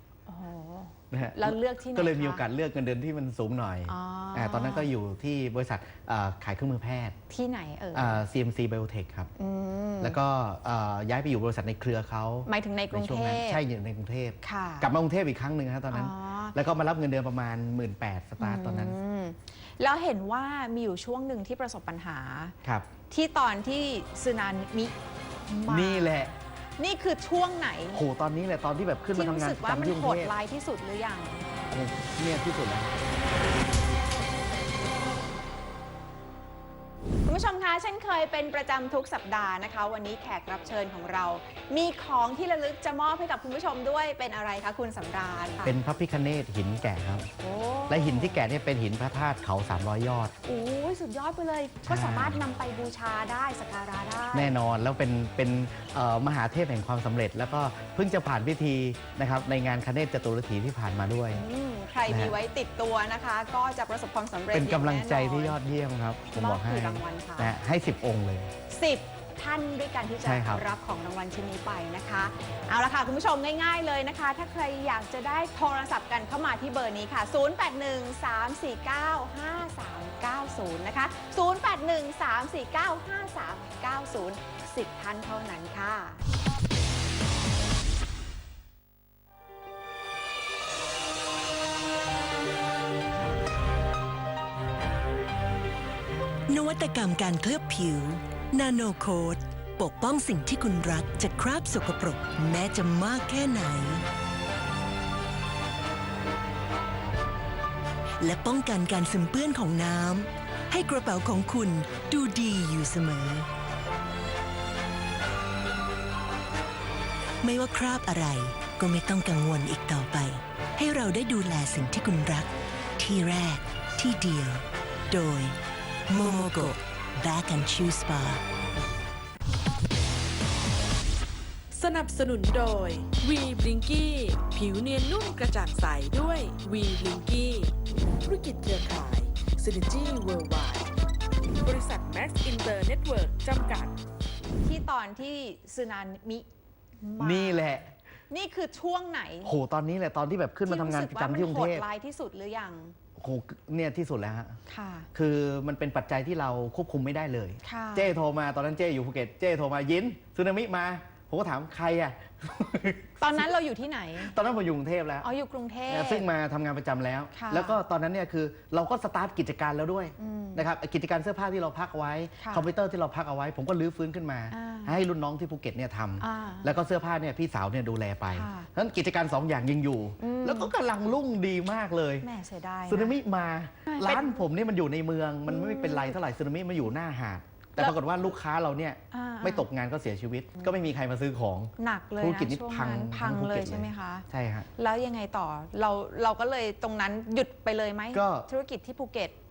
นะฮะแล้วเลือกที่ไหนก็เลยมีคะโอกาสเลือกเงินเดือนที่มันสูงหน่อยอ๋ออ่าตอนนั้นก็อยู่ที่บริษัทเอ่อขายเครื่องมือแพทย์ที่ไหนเอออ่า CMC Biotech ครับ อืมแล้วก็เอ่อย้ายไปอยู่บริษัทในเครือเขาหมายถึงในกรุงช่วเทนั้นพใช่อยู่ในกรุงเทพ ค่ะกลับมากรุงเทพอีกครั้งหนึ่งครับตอนนั้น อ๋อแล้วก็มารับเงินเดือนประมาณ 1 8ื่นสตาร์ทตอนนั้นมแล้วเห็นว่ามีอยู่ช่วงหนึ่งที่ประสบปัญหา ครับ ที่ตอนที่ซึนามิมานี่แหละ นี่คือช่วงไหนโหตอนนี้แหละตอนที่แบบขึ้นมาที่ทำรู้งานสึกว่ามันที่กรุโหงดเทพร้ายที่สุดหรือยังโอ้เนี่ยที่สุดแล้ว คุณผู้ชมคะเช่นเคยเป็นประจำทุกสัปดาห์นะคะ วันนี้แขกรับเชิญของเรา มีของที่ระลึกจะมอบให้กับคุณผู้ชมด้วยเป็นอะไรคะคุณสำราญค่ะเป็นพระพิคเนตหินแก่ครับ โอ้และหินที่แก่เนี่ยเป็นหินพระธาตุเขา 300 ยอด โอ้ยสุดยอดไปเลย ก็สามารถนำไปบูชาได้สักการะได้แน่นอนแล้วเป็นเป็นเอ่อมหาเทพแห่งความสำเร็จ แล้วก็เพิ่งจะผ่านพิธีนะครับในงานคเนตจตุรถีที่ผ่านมาด้วย อืมใครมีไว้ติดตัวนะคะ ก็จะประสบความสำเร็จเป็นกำลังใจที่ยออดเยี่ยมครับ ผมบอกให้มอบกี่รางวัลคะนะให้ 10 องค์เลยสิบท่านด้วยกันที่จะใช่ครับ รับของรางวัลชิ้นนี้ไปนะคะ เอาละค่ะคุณผู้ชมง่าย ๆเลยนะคะ ถ้าใครอยากจะได้โทรศัพท์กันเข้ามาที่เบอร์นี้ค่ะ 0813495390 นะคะ 0813495390 10 ท่านเท่านั้นค่ะ วัตกรรมการเคลือบผิว นาโนโคดปกป้องสิ่งที่คุณรักจากคราบสกปรกแม้จะมากแค่ไหน และป้องกันการซึมเปื้อนของน้ำให้กระเป๋าของคุณดูดีอยู่เสมอ ไม่ว่าคราบอะไรก็ไม่ต้องกังวลอีกต่อไป ให้เราได้ดูแลสิ่งที่คุณรัก ที่แรกที่เดียว โดย โมโมโก Back and Choose Spa สนับสนุนโดยวีบลิงกี้ผิวเนียนนุ่มกระจ่างใสด้วยวีบลิงกี้ธุรกิจเครือข่าย Synergy Worldwide บริษัท Max Inter Network จำกัด ที่ตอนที่สึนามิมานี่แหละ นี่คือช่วงไหนโหตอนนี้แหละตอนที่แบบขึ้นมาทำงานประจำที่กรุงเทพ ที่รู้สึกว่ามันโหดร้ายที่สุดหรือยัง โหเนี่ยที่สุดแล้วฮะค่ะ คือมันเป็นปัจจัยที่เราควบคุมไม่ได้เลย ค่ะ เจ้โทรมาตอนนั้นเจ้อยู่ภูเก็ตเจ้โทรมายินสึนามิมา ผมก็ถามใครอะ ตอนนั้นเราอยู่ที่ไหน ตอนนั้นผมอยู่กรุงเทพแล้ว อ๋ออยู่กรุงเทพนะซึ่งมาทำงานประจำแล้ว ค่ะแล้วก็ตอนนั้นเนี่ยคือเราก็สตาร์ทกิจการแล้วด้วยอืมนะครับกิจการเสื้อผ้าที่เราพักเอาไว้ ค่ะคอมพิวเตอร์ที่เราพักเอาไว้ ผมก็รื้อฟื้นขึ้นมา อ่าให้รุ่นน้องที่ภูเก็ตเนี่ยทอ่าำแล้วก็เสื้อผ้าเนี่ยพี่สาวเนี่ยดูแลไปค่ะเพราะฉะนั้นกิจการสองอย่างยังอยู่ อืม แล้วแล้วก็กำลังรุ่งดีมากเลยแม่เสียดายนะสึนามิมาใช่ร้านผมนี่มันอยู่ในเมือง มันไม่เป็นไรเท่าไหร่สึนามิมาอยู่หน้าหาด แต่แล้วปรากฏว่าลูกค้าเราเนี่ยอ่า ไม่ตกงานก็เสียชีวิต ก็ไม่มีใครมาซื้อของ หนักเลยธุรนะกิจนี่ช่วงพังนั้นพังทั้งภูเลเก็ยตเลย ใช่ไหมคะ ใช่ฮะ แล้วยังไงต่อเราเราก็เลยตรงนั้นหยุดไปเลยไหมก็ ธุรกิจที่ภูเก็ต